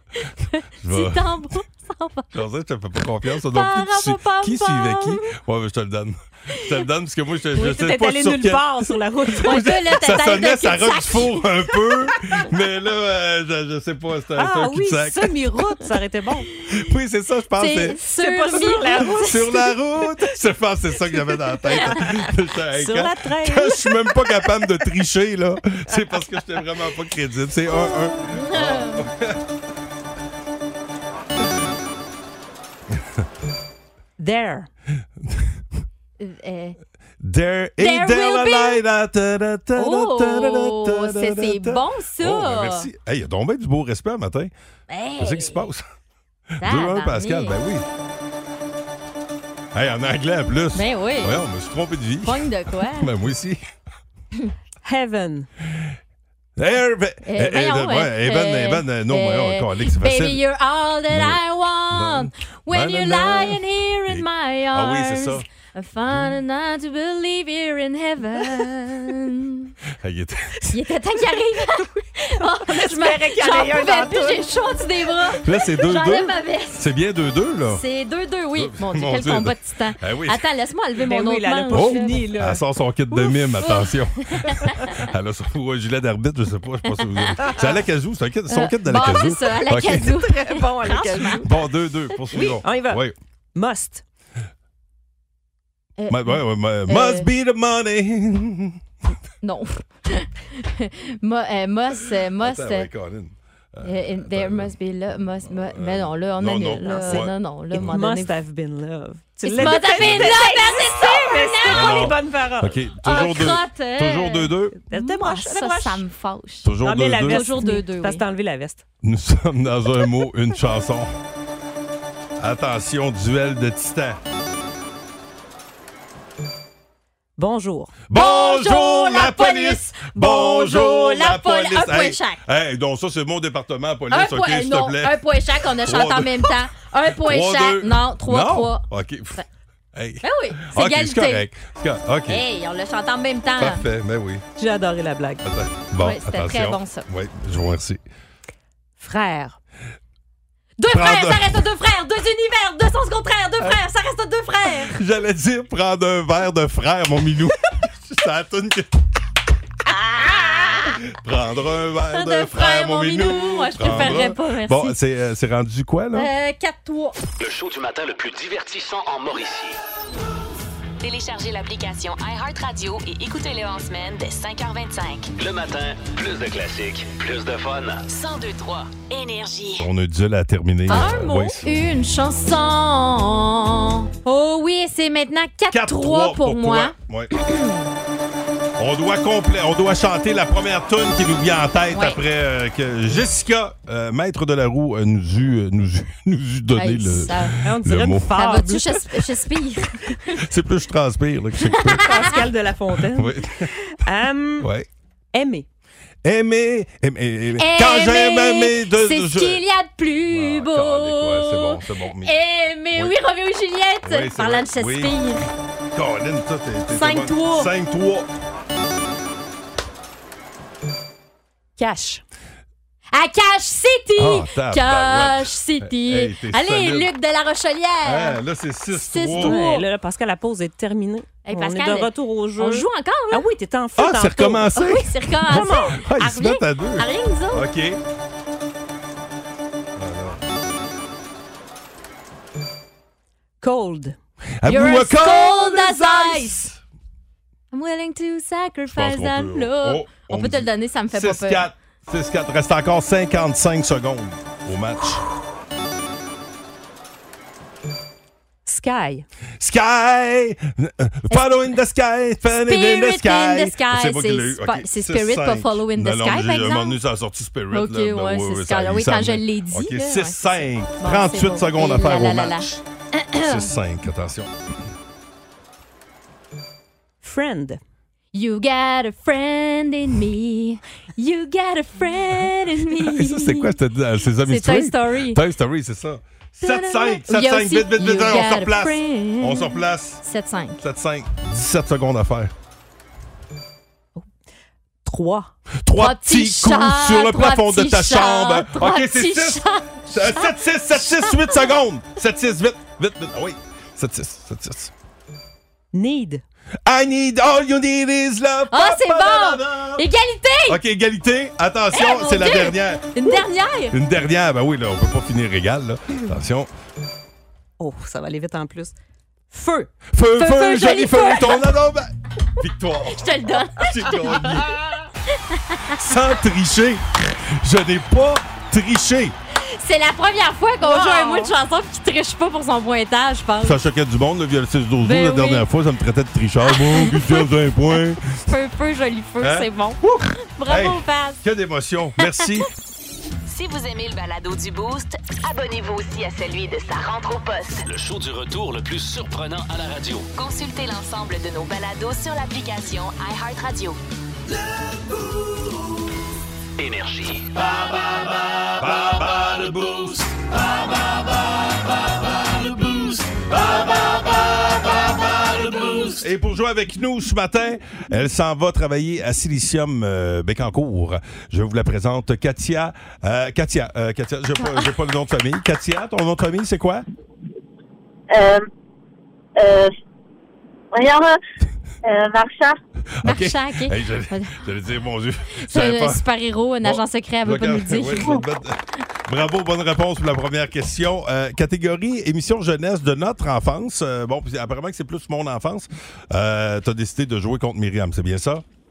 Je vais- Petit tambour s'en va. Je pensais que je te fais pas confiance. non plus. Tu sais Parapapam. Qui suivait qui? Ouais, mais je te le donne. Je te le donne parce que moi, je, je Oui, sais t'es pas allé sur nulle quel- part sur la route. Ouais, toi, là, t'as Ça l'air d'un sonnait, ça rock cul-de-sac. du four un peu, mais là, euh, je, je sais pas, c'est un, c'est un Ah oui, cul-de-sac. semi-route, ça aurait été bon. Oui, c'est ça, je pense. C'est c'est- C'est pas sur sur la route, Sur la route! Je pense que c'est ça que j'avais dans la tête. J'étais- sur quand- la traîne. quand je suis même pas capable de tricher, là, c'est parce que j'étais vraiment pas crédible. C'est 1-1. There. Euh, There, There ain't there will a be- light, ah, ta, da, ta, da, Oh, ta, da, ta, da, c'est c'est ta. bon Oh, ça. ben merci. Hey, il y a donc bien du beau respect à matin. Hey, Qu'est-ce qui se passe? 2-1 tabarnak. Pascal, ben oui. Hey, en anglais en plus. Ben oui. Ouais, on me suis trompé de vie. Pogne de quoi? Ben moi aussi. Heaven. Evan, Euh, voyons, ouais. Euh, eh, Evan, Evan, non, euh, ouais, on c'est Baby, facile. you're all that Non. I want. Non, When you're non, non. lying here in Et- my Ah arms. oui, c'est ça. Mm. I found a night to believe you're in heaven. Ah, il était- Il était temps qu'il arrive. oh, je m'arrête qu'il y en ait un dans plus, j'ai chaud au-dessus des bras. Là, c'est 2-2. J'enlève ma veste. C'est bien 2-2, là. C'est 2-2, oui. Mon Dieu, Ah. Mon quel Dieu. combat de titan. Ah oui. Oh! Attends, laisse-moi enlever Ben mon oui, autre là, elle a manche. pas fini, là. Elle sort son kit de mime, attention. Elle a son ou un gilet d'arbitre, je sais pas. Je sais pas si vous avez- C'est à la cajou, c'est un kit- son Euh, kit de bon, la cajou. c'est ça, à la Ok. casou. Très bon, avec elle. Bon, 2-2, poursuivons. on y va. Oui. Must. Euh, Ma- ouais, ouais, ma- Eh. Must be the money. Non. Mo- euh, Moss, euh, Moss, Attends, euh, ouais, Colin. Euh, euh, in- there attends, must be love, must, mu- Euh, mais ben non, là, on non, annule. non, là, non, c'est- non, non, là, à un It moment donné, must have been love. Tu It l'as must have been love, ben, c'est sûr! Mais c'est pas Non. les bonnes paroles. OK, toujours Ah, 2. crotte, euh. Toujours 2-2. T'es Ah, moche, t'es ça, moche. ça me fâche. Toujours Enlevez la 2-2. veste. Toujours deux, deux, Parce oui. que t'as enlevé la veste. Nous sommes dans un mot, une chanson. Attention, duel de titans. Bonjour. Bonjour la police! Bonjour la la poli- police! Un point Hey, chaque. Hey, donc ça, c'est mon département, police, Un OK, point, s'il non, te plaît. un point chaque, on a chanté Trois, en deux. même temps. Un point Trois, chaque, deux. non, 3-3. OK. Hey. Ben oui, c'est OK, c'est égalité. correct. C'est correct. OK, Hey, on l'a chanté en même temps. parfait. Ben oui. J'ai adoré la blague. Attends. Bon, Ouais, c'était attention. très bon, ça. Oui, je vous remercie. Frère. Deux Prends frères, deux. Euh, ça reste deux frères. Deux univers, deux sens contraires. Deux frères, ça reste deux frères. J'allais dire prendre un verre de frère, mon minou. C'est la toune que... Prendre un verre de, de frère, mon minou. Moi, je Prendre- préférerais pas, merci. Bon, c'est euh, c'est rendu quoi, là? Euh, 4-3. Le show du matin le plus divertissant en Mauricie. Téléchargez l'application iHeartRadio et écoutez-le en semaine dès 5h25. Le matin, plus de classiques, plus de fun. 1023 Énergie. On a dû la terminer. Un euh, mot, ouais, c'est- une chanson. Oh oui, c'est maintenant 4-3 4-3 pour, moi. toi. Ouais. On doit, complé- on doit chanter la première tune qui nous vient en tête Ouais. après euh, que Jessica, euh, maître de la roue, euh, nous eut, euh, nous eut- nous eut donné Hey, le. Ah, ça On dirait mot. une ça fable. va-tu, Shakespeare? Shakespeare? C'est plus je transpire là, que je Pascal de la Fontaine. Oui. Hum, Ouais. Aimer. Aimer, aimer, aimer. Quand j'aime aimer de. C'est je- ce qu'il y a de plus Ah, beau. calique, ouais, c'est bon, c'est bon. Mais- Aimer, Oui. oui, Roméo et Juliette. Oui, c'est Parlant de vrai. Oui. Shakespeare. Colin, ça, t'es- t'es- t'es Cinq bonne. trois. Cinq trois. Cash. À Cache City! Ah, tabarouette. Cache City! Hey, hey, t'es Allez, solide. Luc de la Rochelière! Ah, là, c'est 6 Six, 3. trois. Ouais, Ben, là, là, Pascal, la pause est terminée. Hey, on Pascal, est de retour au jeu. On joue encore, Ah là? oui, t'es en feu Ah, c'est tantôt. recommencé. oui, c'est recommencé! Ah, ils À se rien- mettent à deux. à rien, nous autres. OK. Cold. Have You're you a as cold as ice. I'm willing to Je pense sacrifice qu'on that peut- love. oh, on on peut te dit- le donner, ça me fait pas peur. 6-4. 6-4. Reste encore 55 secondes au match. Sky. Sky! Follow in the sky! Follow in the Spirit sky! in the sky, moi qui c'est l'ai eu. spi- OK, c'est six, Spirit, cinq. pas Follow in the Non, non, sky, j'ai- par À un moment exemple. donné, ça a sorti Spirit. OK, là, ben, ouais, c'est ça- Sky. Oui, ça- quand je l'ai dit, OK, là, ouais, 6-5. c'est ça. 38 Bon, c'est secondes à beau. faire Et au la, la, la, match. 6-5, attention. Friend. You got a friend in me. You got a friend in me. Et ça, c'est quoi cette- euh, ces amis C'est Toy Story. Toy Story, c'est ça. 7-5, Il y a 7-5, aussi vite, vite, vite, You on Got se a replace. Friend. On se replace. 7-5. 7-5, 17 secondes à faire. 3. Trois Trois petits petits coups chats, sur le trois plafond de petits ta chats, chambre. trois OK, c'est petits 6. chats. 7, 6, 7, 6, 8 secondes. 7, 6, vite, vite, vite. Ah oui. 7, 6, 7, 6. Need. I need all you need is love. Ah, c'est Pa-pa-da-da-da. bon! Égalité! OK, égalité. Attention, Eh, mon c'est la Dieu. dernière. Une dernière! Une dernière, ben oui, là, on peut pas finir égal, là. Attention. Oh, ça va aller vite en plus. Feu. Feu, feu, Feu, feu, joli joli feu, feu. ton adorable. Victoire. Ah, Je te le donne. J'ai gagné. Sans tricher. Je n'ai pas triché. C'est la première fois qu'on Wow. joue un mot de chanson pis qu'il triche pas pour son pointage, je pense. Ça choquait du monde, le viol 6 12 Ben la oui. dernière fois, ça me traitait de tricheur. Bon, Christian, j'ai un point. Feu, feu, joli feu, Hein? c'est bon. Hey. Bravo, Paz. Que d'émotion. Merci. Si vous aimez le balado du Boost, abonnez-vous aussi à celui de sa rentre au poste. Le show du retour le plus surprenant à la radio. Consultez l'ensemble de nos balados sur l'application iHeartRadio. Énergie. Et pour jouer avec nous ce matin, elle s'en va travailler à Silicium euh, Bécancour. Je vous la présente, Katia. Euh, Katia, euh, Katia, j'ai pas, j'ai pas le nom de famille. Katia, ton nom de famille, c'est quoi? Euh, euh, voyons là, euh, marchand. Ok. Marchand, ok. Hey, j'allais, j'allais dire, mon Dieu. je savais C'est un pas. super-héros, un Bon. euh, agent secret, elle veut pas nous le dire. Ouais, c'est une bonne- Bravo, bonne réponse pour la première question. Euh, catégorie émission jeunesse de notre enfance. Euh, bon, puis apparemment que c'est plus mon enfance. Euh, T'as décidé de jouer contre Myriam, c'est bien ça?